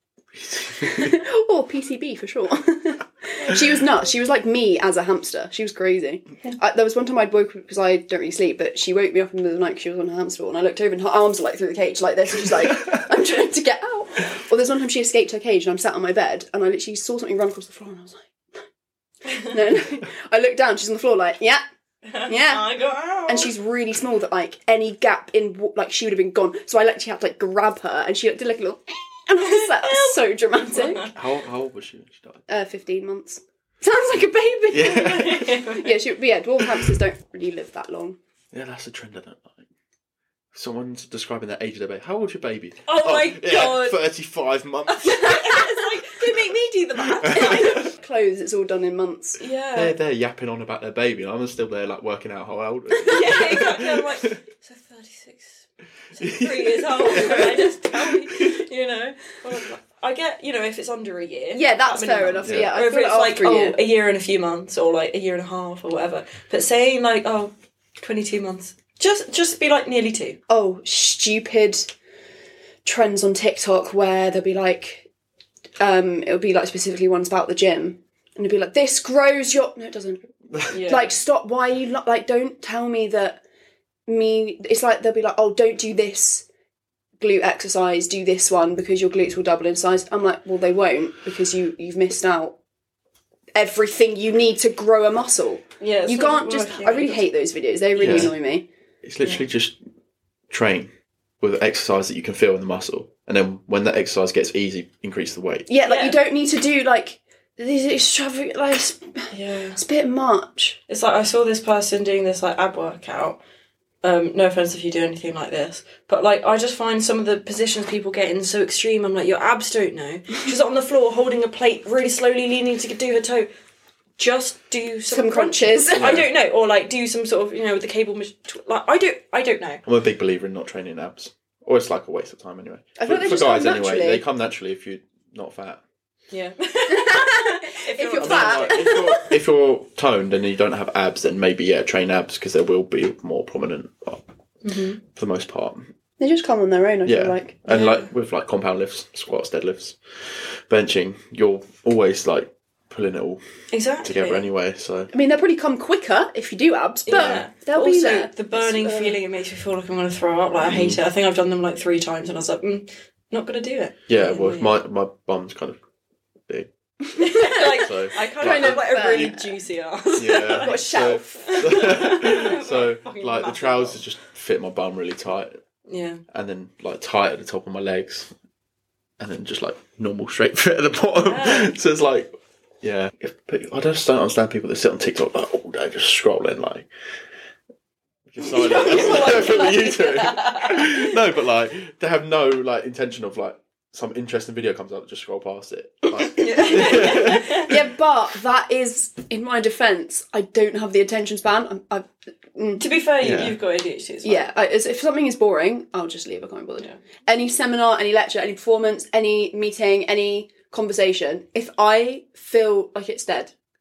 or PCB for short. she was nuts. She was like me as a hamster. She was crazy. I, there was one time I'd woke because I don't really sleep, but she woke me up in the middle of the night. 'cause She was on her hamster ball, and I looked over, and her arms were like through the cage like this. And she's like, "I'm trying to get out." Or there's one time she escaped her cage, and I'm sat on my bed, and I literally saw something run across the floor, and I was like. no, no. I look down. She's on the floor, like, yeah. Yeah. I got out. And she's really small. That like any gap in wa- like she would have been gone. So I actually had to like grab her, and she like, did like a little. And I was like, that's so dramatic. How, how old was she when she died? Uh, Fifteen months. Sounds like a baby. Yeah, Oh yeah. She, but yeah, dwarf hamsters don't really live that long. yeah, that's a trend I don't like. Someone's describing the age of their baby. How old's your baby? Oh my God. thirty-five months. it's like, don't make me do the math. Clothes, it's all done in months. they're, yeah. they're yapping on about their baby, and I'm still there like working out how old. Yeah, exactly. I'm like, so 36, so three years old. I just tell me, you know. Well, I get, you know, if it's under a year. Yeah, that's that fair minimum. enough. Yeah, Yeah. I or if feel it's like, like after a oh year. a year and a few months or like a year and a half or whatever but saying like oh 22 months just just be like nearly two oh stupid trends on TikTok where they'll be like, um, it'll be like specifically ones about the gym, and it'll be like, this grows your no, it doesn't. Uh, Like, stop. Why are you not like? Don't tell me that me. It's like they'll be like, oh, don't do this glute exercise. Do this one because your glutes will double in size. I'm like, well, they won't because you you've missed out everything you need to grow a muscle. yeah you can't just. I really hate those videos. They really Yeah. annoy me. It's literally just train with exercise that you can feel in the muscle. and then when that exercise gets easy, increase the weight. Yeah, like Yeah. you don't need to do like these extravagant. Like it's, Yeah. it's a bit much. It's like I saw this person doing this like ab workout. Um, no offense if you do anything like this, but like I just find some of the positions people get in so extreme. I'm like, your abs don't know. She's on the floor holding a plate, really slowly leaning to do her toe. Just do some, Some crunches. I don't know, or like do some sort of you know with the cable. mach- tw- Like I don't, I don't know. I'm a big believer in not training abs, or it's like a waste of time anyway. I feel For- they for just come guys anyway, naturally. they come naturally if you're not fat. Yeah. If you're I mean, fat. like, if, you're, if you're toned and you don't have abs, then maybe yeah, train abs because they will be more prominent uh, for the most part. They just come on their own. I Yeah, feel Mm-hmm. like. and like with like compound lifts, squats, deadlifts, benching, you're always like pulling it all exactly together anyway. So I mean, they'll probably come quicker if you do abs, but Yeah. they'll also, be there. The burning It's, uh, feeling it makes me feel like I'm going to throw up. Like I hate it. I think I've done them like three times, and I was like, mm, not going to do it. yeah, well, yeah. my my bum's kind of big, like so I kind Kind of have of like a fair. really juicy ass. yeah, Got a so- shelf. so Fucking like the massive trousers just fit my bum really tight, yeah. and then like tight at the top of my legs, and then just like normal straight fit at the bottom. Yeah. so it's like, yeah, if, but I just don't understand people that sit on TikTok like all day just scrolling like. Just like that. That's what you do. no, but like they have no like intention of like some interesting video comes up, just scroll past it. Like, yeah, but that is, in my defence, I don't have the attention span. I, I, To be fair, Yeah. you, you've got ADHD. It's fine. yeah, I, as- if something is boring, I'll just leave. I can't be bothered. Any seminar, any lecture, any performance, any meeting, any conversation, if I feel like it's dead,